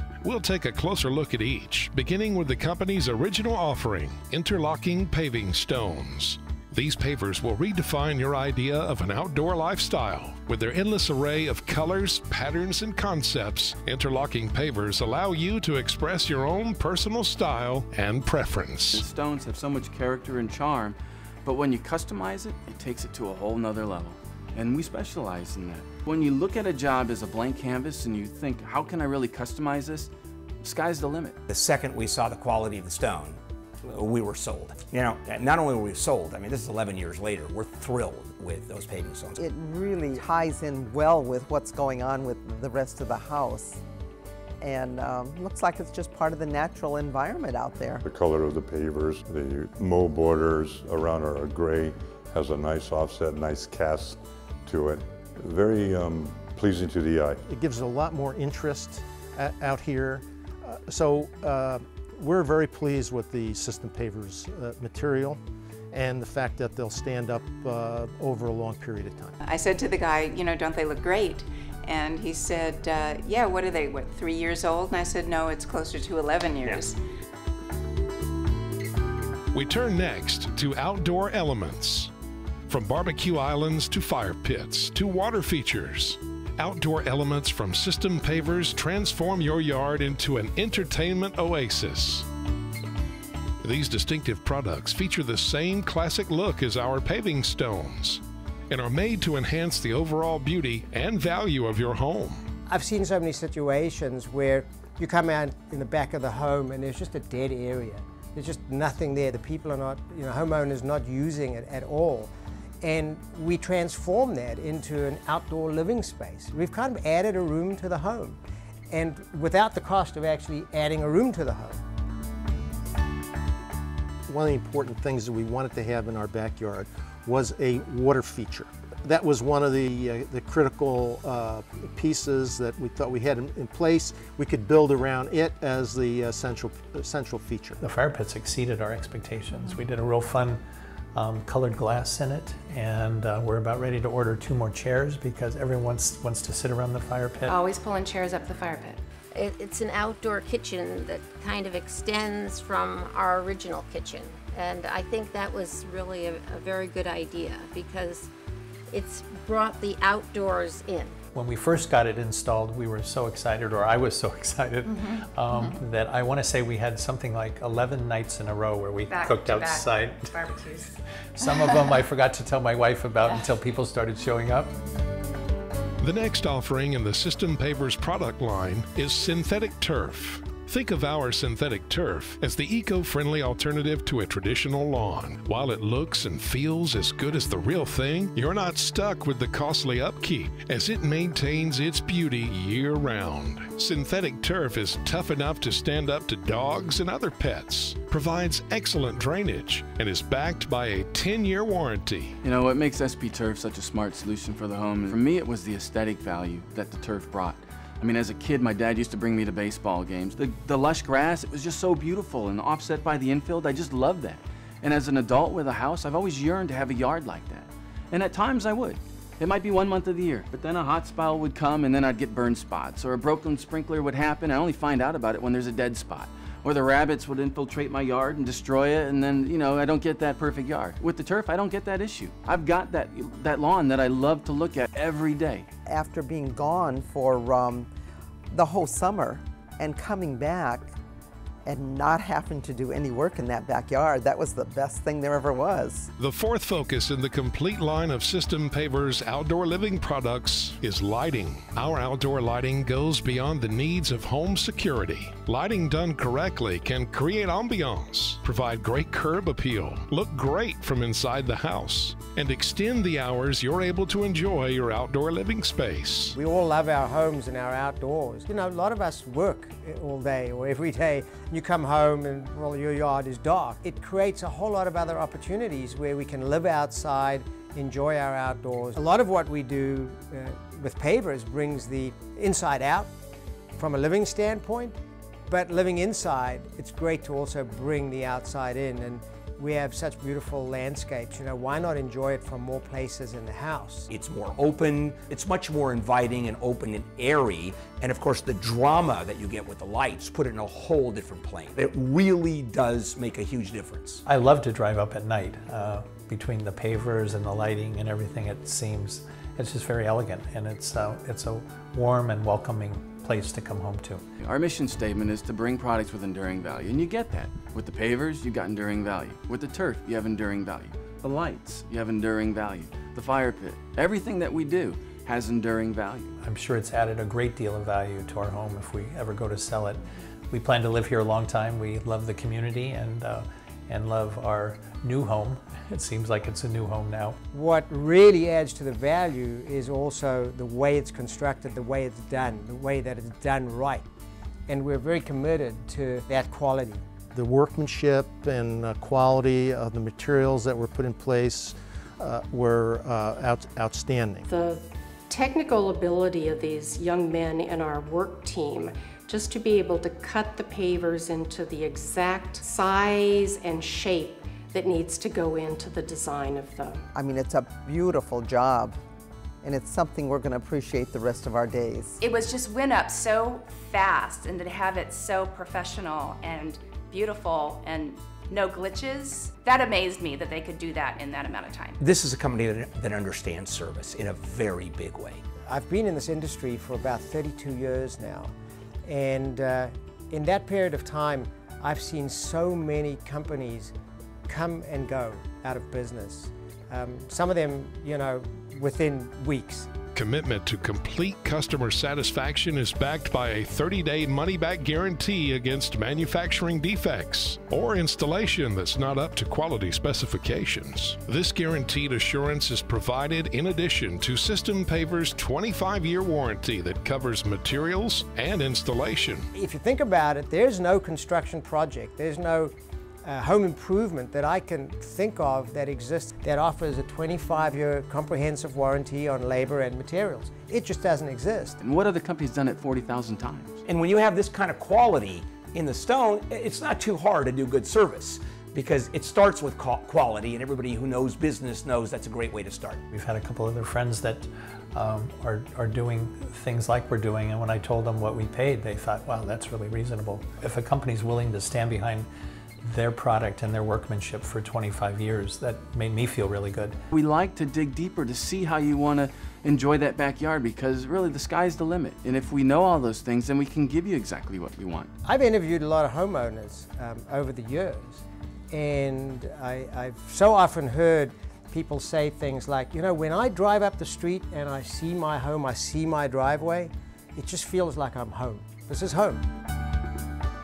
We'll take a closer look at each, beginning with the company's original offering, interlocking paving stones. These pavers will redefine your idea of an outdoor lifestyle. With their endless array of colors, patterns, and concepts, interlocking pavers allow you to express your own personal style and preference. Stones have so much character and charm, but when you customize it, it takes it to a whole nother level. And we specialize in that. When you look at a job as a blank canvas and you think, how can I really customize this? Sky's the limit. The second we saw the quality of the stone, we were sold. You know, not only were we sold, I mean, this is 11 years later, we're thrilled with those paving stones. It really ties in well with what's going on with the rest of the house. And um, looks like it's just part of the natural environment out there. The color of the pavers, the mow borders around are gray, has a nice offset, nice cast to it. Very um, pleasing to the eye. It gives a lot more interest out here. Uh, so uh, we're very pleased with the System Pavers uh, material and the fact that they'll stand up uh, over a long period of time. I said to the guy, you know, don't they look great? And he said, uh, yeah, what are they, what, three years old? And I said, no, it's closer to 11 years. We turn next to outdoor elements. From barbecue islands to fire pits to water features, outdoor elements from System Pavers transform your yard into an entertainment oasis. These distinctive products feature the same classic look as our paving stones and are made to enhance the overall beauty and value of your home. I've seen so many situations where you come out in the back of the home and there's just a dead area. There's just nothing there. The people are not, you know, homeowners not using it at all and we transform that into an outdoor living space. We've kind of added a room to the home and without the cost of actually adding a room to the home. One of the important things that we wanted to have in our backyard was a water feature. that was one of the, uh, the critical uh, pieces that we thought we had in, in, place. We could build around it as the uh, central, central feature. The fire pits exceeded our expectations. We did a real fun um, colored glass in it, and uh, we're about ready to order two more chairs because everyone wants, wants to sit around the fire pit. Always pulling chairs up the fire pit. It, it's an outdoor kitchen that kind of extends from our original kitchen. And I think that was really a, a very good idea because it's brought the outdoors in. When we first got it installed, we were so excited, or I was so excited, mm -hmm. Um, mm -hmm. that I want to say we had something like 11 nights in a row where we back cooked outside. barbecues. Some of them I forgot to tell my wife about until people started showing up. The next offering in the System Pavers product line is synthetic turf. Think of our synthetic turf as the eco-friendly alternative to a traditional lawn. While it looks and feels as good as the real thing, you're not stuck with the costly upkeep as it maintains its beauty year-round. Synthetic turf is tough enough to stand up to dogs and other pets, provides excellent drainage, and is backed by a 10-year warranty. You know what makes SP Turf such a smart solution for the home? For me, it was the aesthetic value that the turf brought. I mean, as a kid, my dad used to bring me to baseball games. The, the lush grass, it was just so beautiful and offset by the infield. I just loved that. And as an adult with a house, I've always yearned to have a yard like that. And at times I would. It might be one month of the year, but then a hot spell would come and then I'd get burn spots, or a broken sprinkler would happen. I only find out about it when there's a dead spot. Or the rabbits would infiltrate my yard and destroy it, and then, you know, I don't get that perfect yard. With the turf, I don't get that issue. I've got that, that lawn that I love to look at every day. After being gone for um, the whole summer and coming back and not having to do any work in that backyard. That was the best thing there ever was. The fourth focus in the complete line of System Pavers outdoor living products is lighting. Our outdoor lighting goes beyond the needs of home security. Lighting done correctly can create ambiance, provide great curb appeal, look great from inside the house, and extend the hours you're able to enjoy your outdoor living space. We all love our homes and our outdoors. You know, a lot of us work all day or every day you come home and well your yard is dark. It creates a whole lot of other opportunities where we can live outside, enjoy our outdoors. A lot of what we do uh, with pavers brings the inside out from a living standpoint, but living inside, it's great to also bring the outside in and we have such beautiful landscapes, you know, why not enjoy it from more places in the house? It's more open, it's much more inviting and open and airy, and of course the drama that you get with the lights put it in a whole different plane. It really does make a huge difference. I love to drive up at night. Uh, between the pavers and the lighting and everything, it seems, it's just very elegant, and it's, uh, it's a warm and welcoming place to come home to. Our mission statement is to bring products with enduring value, and you get that. With the pavers, you've got enduring value. With the turf, you have enduring value. The lights, you have enduring value. The fire pit, everything that we do has enduring value. I'm sure it's added a great deal of value to our home if we ever go to sell it. We plan to live here a long time. We love the community and, uh, and love our new home. It seems like it's a new home now. What really adds to the value is also the way it's constructed, the way it's done, the way that it's done right. And we're very committed to that quality. The workmanship and uh, quality of the materials that were put in place uh, were uh, out, outstanding. The technical ability of these young men in our work team just to be able to cut the pavers into the exact size and shape that needs to go into the design of them. I mean, it's a beautiful job and it's something we're going to appreciate the rest of our days. It was just went up so fast and to have it so professional and beautiful and no glitches, that amazed me that they could do that in that amount of time. This is a company that, that understands service in a very big way. I've been in this industry for about 32 years now and uh, in that period of time I've seen so many companies come and go out of business. Um, some of them, you know, within weeks. Commitment to complete customer satisfaction is backed by a 30 day money back guarantee against manufacturing defects or installation that's not up to quality specifications. This guaranteed assurance is provided in addition to System Paver's 25 year warranty that covers materials and installation. If you think about it, there's no construction project, there's no uh, home improvement that I can think of that exists that offers a 25-year comprehensive warranty on labor and materials. It just doesn't exist. And what other company's done it 40,000 times? And when you have this kind of quality in the stone, it's not too hard to do good service because it starts with quality and everybody who knows business knows that's a great way to start. We've had a couple other friends that um, are, are doing things like we're doing and when I told them what we paid they thought wow that's really reasonable. If a company's willing to stand behind their product and their workmanship for 25 years. That made me feel really good. We like to dig deeper to see how you want to enjoy that backyard because really the sky's the limit. And if we know all those things, then we can give you exactly what we want. I've interviewed a lot of homeowners um, over the years, and I, I've so often heard people say things like, you know, when I drive up the street and I see my home, I see my driveway, it just feels like I'm home. This is home.